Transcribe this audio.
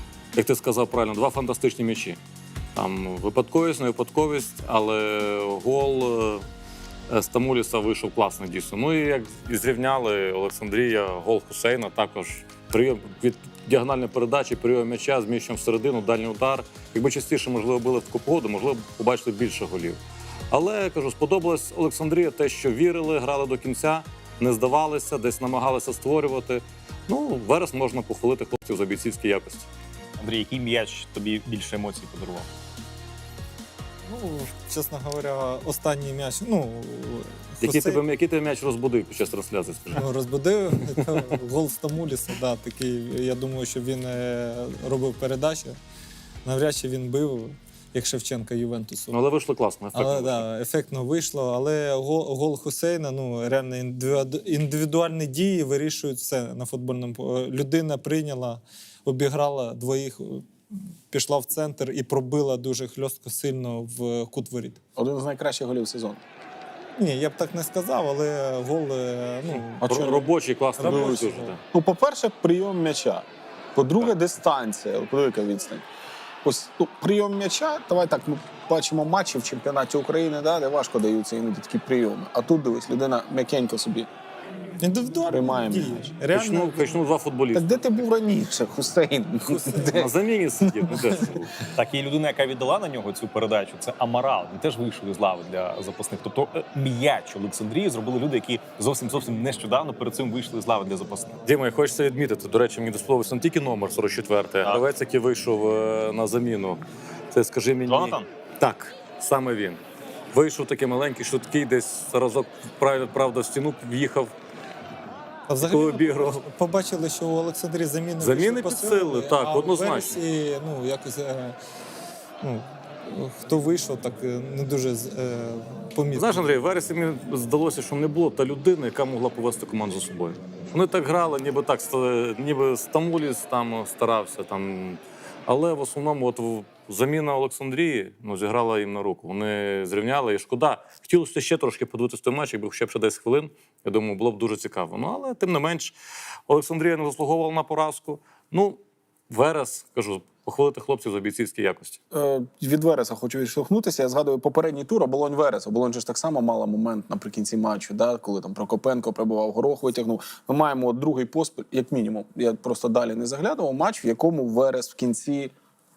як ти сказав правильно, два фантастичні м'ячі. Там випадковість, не випадковість, але гол е, Стамуліса вийшов класний дійсно. Ну і як зрівняли Олександрія, гол Хусейна також прийом від діагональної передачі, прийом м'яча, зміщенням всередину, дальній удар. Якби частіше, можливо, були в таку погоду, можливо, побачили більше голів. Але кажу, сподобалось Олександрія те, що вірили, грали до кінця, не здавалися, десь намагалися створювати. Ну, верес можна похвалити хлопців за бійцівські якості. Андрій, який м'яч тобі більше емоцій подарував? Ну, чесно говоря, останній м'яч. Ну, Який Хусей- тебе, який тебе м'яч розбудив під час трансляції? Скажи? ну, розбудив гол Стамуліса, да, такий. Я думаю, що він е, робив передачі. Навряд чи він бив, як Шевченка Ювентусу. Ну, але вийшло класно, ефектно. Але вийшло. да, ефектно вийшло. Але гол, гол Хусейна, ну реально індивіду- індивідуальні дії вирішують все на футбольному. полі. Людина прийняла, обіграла двоїх, пішла в центр і пробила дуже хльостко сильно в кут воріт. Один з найкращих голів сезону. Ні, я б так не сказав, але гол, е, ну, А чому? Робочий, класний Робочий, гол дуже. так. Ну, по-перше, прийом м'яча. По-друге, дистанція, велика відстань. Ось ну, прийом м'яча. Давай так, ми бачимо матчі в чемпіонаті України, да, де важко даються іноді такі прийоми. А тут дивись, людина м'якенько собі. Індивідуальні Приймаємо дії. м'яч. Реально, Качнув, качнув два Так де ти був раніше, Хусейн? Де? На заміні сидів. Ну, де ж? Так, і людина, яка віддала на нього цю передачу, це Амарал. Він теж вийшов із лави для запасних. Тобто е, м'яч Олександрії зробили люди, які зовсім зовсім нещодавно перед цим вийшли з лави для запасних. Діма, я хочеться відмітити. До речі, мені дословився не тільки номер 44, а гравець, який вийшов е, на заміну. Це скажи мені. Джонатан? Так, саме він. Вийшов такий маленький, швидкий, десь разок правильно правда в стіну в'їхав. а взагалі коли побачили, що у Олександрі заміни Заміни більше підсилили, так, а однозначно. Вересі, ну, якось, е, ну, хто вийшов, так е, не дуже е, помітно. Знаєш, Андрій, в вересні мені здалося, що не було та людини, яка могла повести команду за собою. Вони так грали, ніби так, ніби Стамуліс там старався. Там. Але в основному, от заміна Олександрії ну, зіграла їм на руку. Вони зрівняли і шкода. Хотілося ще трошки подивитися той матч, якби ще б ще 10 хвилин. Я думаю, було б дуже цікаво. Ну, але тим не менш, Олександрія не заслуговувала на поразку. Ну, Верес, кажу, похвалити хлопців за бійцівські якості. Е, Від Вереса хочу відштовхнутися. Я згадую попередній тур оболонь Верес. Оболонь же ж так само мала момент наприкінці матчу, да, коли там Прокопенко прибував, горох витягнув. Ми маємо другий поспіль, як мінімум. Я просто далі не заглядував. Матч, в якому Верес в кінці